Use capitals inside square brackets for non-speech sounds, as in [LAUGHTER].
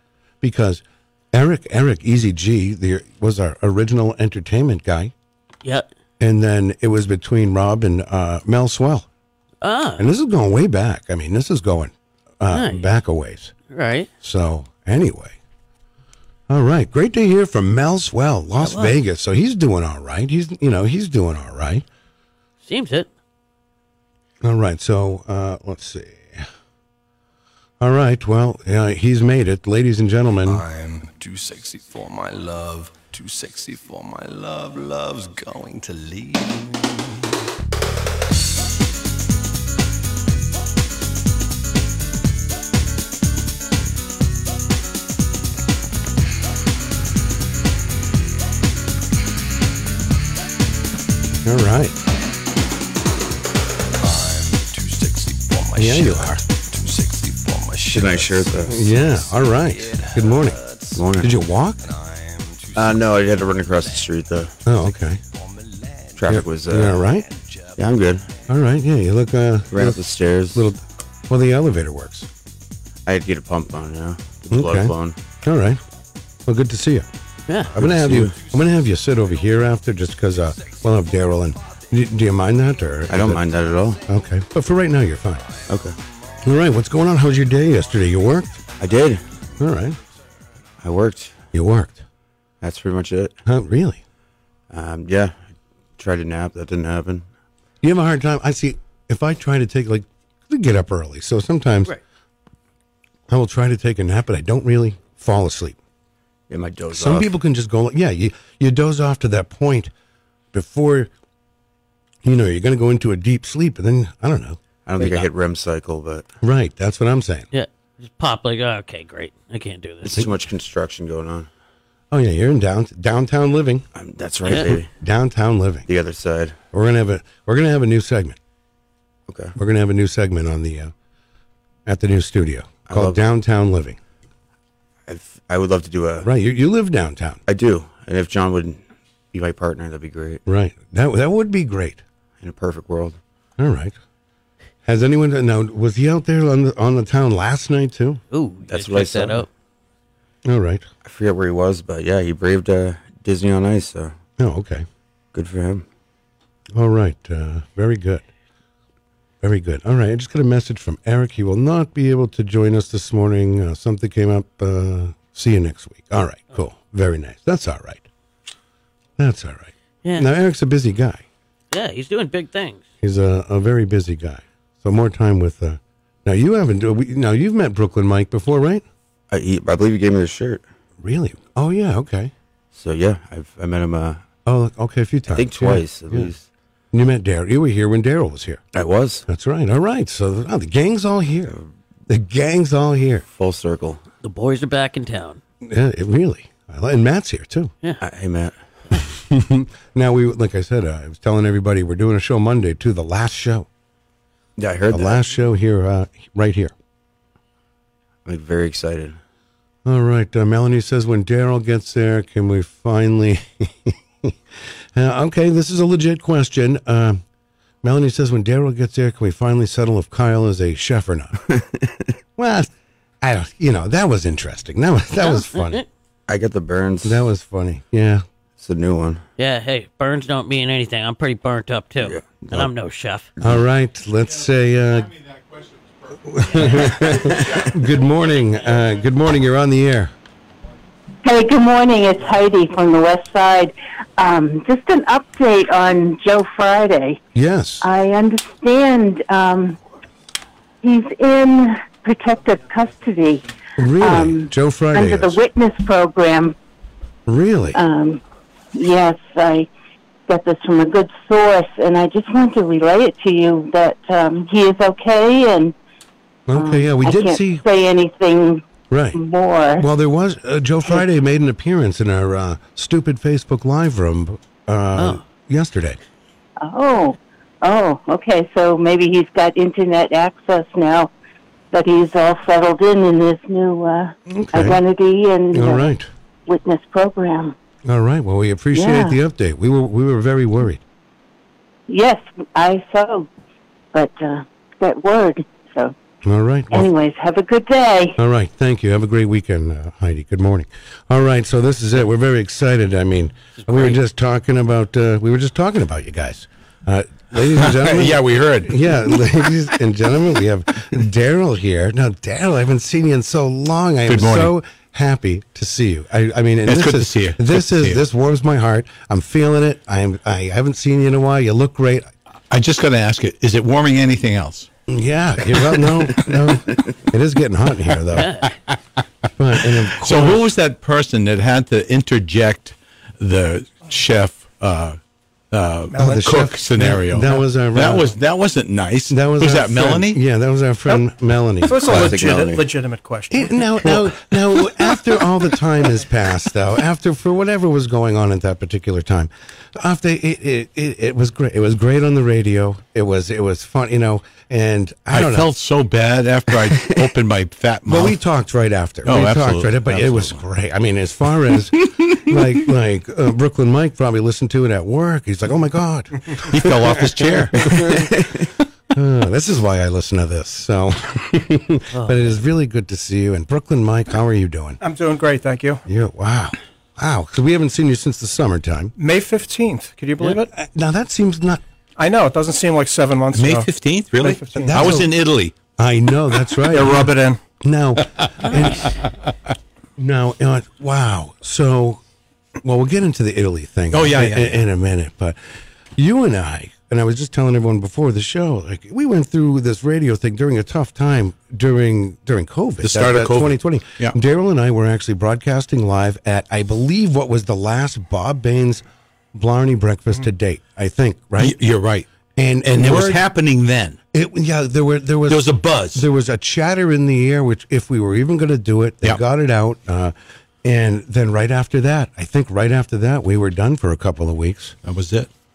because Eric Eric Easy G the, was our original entertainment guy, Yep. and then it was between Rob and uh, Mel Swell, Ah, and this is going way back. I mean, this is going uh, Nice. back a ways. right. So anyway, all right, great to hear from Mel Swell, Las was. Vegas. So he's doing all right. He's you know he's doing all right. Seems it. All right, so uh, let's see. All right, well, uh, he's made it, ladies and gentlemen. I'm too sexy for my love. Too sexy for my love. Love's going to leave. me. All I'm right, too sexy for my yeah, shit. you are. Too sexy for my shit. Did I shirt though? Yeah, all right. Good morning. Morning. Did you walk? Uh, no, I had to run across the street though. Oh, okay. Traffic was. Uh, You all right? Yeah, I'm good. All right. Yeah, you look uh, Ran up look the stairs. little. Well, the elevator works. I had to get a pump on. Yeah, the Okay. blood blown. All right. Well, good to see you. Yeah. I'm gonna have you. I'm gonna have you sit over here after, just because. Uh, well, I'm Daryl, and do, do you mind that or? I don't mind that at all. Okay, but for right now, you're fine. Okay. All right. What's going on? How's your day yesterday? You worked. I did. All right. I worked. You worked. That's pretty much it. Huh, really? Um, yeah. Tried to nap. That didn't happen. You have a hard time. I see. If I try to take like, I get up early, so sometimes Right. I will try to take a nap, but I don't really fall asleep. Yeah, my doze Some off. people can just go. like- Yeah, you you doze off to that point before. You know, you're going to go into a deep sleep, and then I don't know. I don't think I hit REM cycle, but Right, that's what I'm saying. Yeah. Just pop like, oh, okay, great. I can't do it's this. too much construction going on. Oh yeah, you're in down, downtown living. Um, that's right, Yeah. baby. Downtown living. The other side. We're gonna have a we're gonna have a new segment. Okay. We're gonna have a new segment on the uh, at the new studio called love it. Downtown Living. I've, I would love to do a. Right, you, you live downtown. I do. And if John would be my partner, that'd be great. Right, that that would be great. In a perfect world. All right. Has anyone now? Was he out there on the on the town last night too? Ooh, you That's guys what I check that saw. out. All right. I forget where he was, but yeah, he braved uh, Disney on Ice, so Oh, okay. good for him. All right. Uh, very good. Very good. All right. I just got a message from Eric. He will not be able to join us this morning. Uh, something came up. Uh, see you next week. All right. Cool. Very nice. That's all right. That's all right. Yeah. Now, Eric's a busy guy. Yeah, he's doing big things. He's a, a very busy guy. So more time with. Uh, now you haven't. uh, we- Now you've met Brooklyn Mike before, right? I, Uh, he, I believe he gave me the shirt. Really? Oh yeah. Okay. So yeah, I've I met him. Uh, Oh, okay. A few times. I think yeah, twice at yeah. least. And you met Daryl. You were here when Daryl was here. I was That's right. All right. So oh, the gang's all here. The gang's all here. full circle. The boys are back in town. Yeah, it really. I li- And Matt's here too. I, hey Matt, [LAUGHS] Now we, like I said, uh, I was telling everybody we're doing a show Monday too. The last show. yeah, I heard The that. last show here, uh, right here. I'm like, very excited. All right. Uh, Melanie says, when Daryl gets there, can we finally. [LAUGHS] Uh, okay, this is a legit question. Uh, Melanie says, when Daryl gets there, can we finally settle if Kyle is a chef [LAUGHS] or not? well, I don't, you know, that was interesting. That was, that was funny. I got the burns. That was funny. Yeah. It's a new one. Yeah, hey, burns don't mean anything. I'm pretty burnt up too, Yeah. and I'm no chef. All right. Let's say. Uh, [LAUGHS] good morning. Uh, good morning. You're on the air. Hey, good morning. It's Heidi from the West Side. Um, just an update on Joe Friday. Yes. I understand um, he's in protective custody Really? um, Joe Friday. under the is. witness program. Um, Really? Yes, I got this from a good source, and I just want to relay it to you that um, he is okay, and um, okay. Yeah, we I did can't see. say anything Right. more. Well, there was uh, Joe Friday made an appearance in our uh, stupid Facebook Live room uh, yesterday. Oh, oh, okay. So maybe he's got internet access now that he's all settled in in his new uh, Okay. identity and uh, All right, witness program. all right. Well, we appreciate Yeah. the update. We were we were very worried. Yes, I so, but uh, that word. So, All right. Well, anyways, have a good day. All right. Thank you. Have a great weekend, uh, Heidi. Good morning. All right. So this is it. We're very excited. I mean, we were just talking about uh, we were just talking about you guys, uh, ladies and [LAUGHS] gentlemen. Yeah, we heard. [LAUGHS] Yeah, ladies and gentlemen, we have Daryl here. Now, Daryl, I haven't seen you in so long. I Good am morning. so happy to see you. I, I mean, and It's this good to is see you. It's this good to is see you. this warms my heart. I'm feeling it. I am. I haven't seen you in a while. You look great. I just got to ask it: Is it warming anything else? Yeah, you well, no, [LAUGHS] no. [LAUGHS] It is getting hot in here though. But, and of So, who was that person that had to interject the chef uh, uh, Oh, the cook chef- scenario? that- that was our- uh, that was that wasn't nice. That was, our that friend- Melanie. Yeah, that was our friend Melanie. So it's a Classic Melanie. legit, legitimate question. Now, [LAUGHS] now, now, after all the time has passed, though, after for whatever was going on at that particular time, after it, it, it, it was great. It was great on the radio. It was, it was fun, you know. And I, I, don't felt so bad after [LAUGHS] I opened my fat know. mouth. Well, we talked right after. Oh, we talked absolutely, right, after, but it was absolutely. great. I mean, as far as [LAUGHS] like, like uh, Brooklyn Mike probably listened to it at work. He's like, "Oh my god, he fell off his [LAUGHS] chair. Uh, this is why I listen to this." So, [LAUGHS] Oh. but it is really good to see you. And Brooklyn Mike, how are you doing? [LAUGHS] I'm doing great, thank you. Yeah, wow. Wow. So we haven't seen you since the summertime. May 15th. Could you believe it? Uh, Now that seems not. I know, it doesn't seem like seven months May ago. fifteenth, really? May 15th. I was That's a- in Italy. I know. That's right. Yeah, rub it in. [LAUGHS] Now, and- now, uh, wow. So, well, we'll get into the Italy thing. Oh, yeah, in, yeah, in, yeah. in a minute. But you and I, and I was just telling everyone before the show, like we went through this radio thing during a tough time during during COVID, the start of COVID. twenty twenty. Yeah. Daryl and I were actually broadcasting live at, I believe, what was the last Bob Baines Blarney breakfast to date. I think right. Y- You're right. And And it was word- happening then. It, yeah, there were there was There was a buzz. There was a chatter in the air, which if we were even going to do it, they Yeah. got it out. Uh, and then right after that, I think right after that, we were done for a couple of weeks, That was it.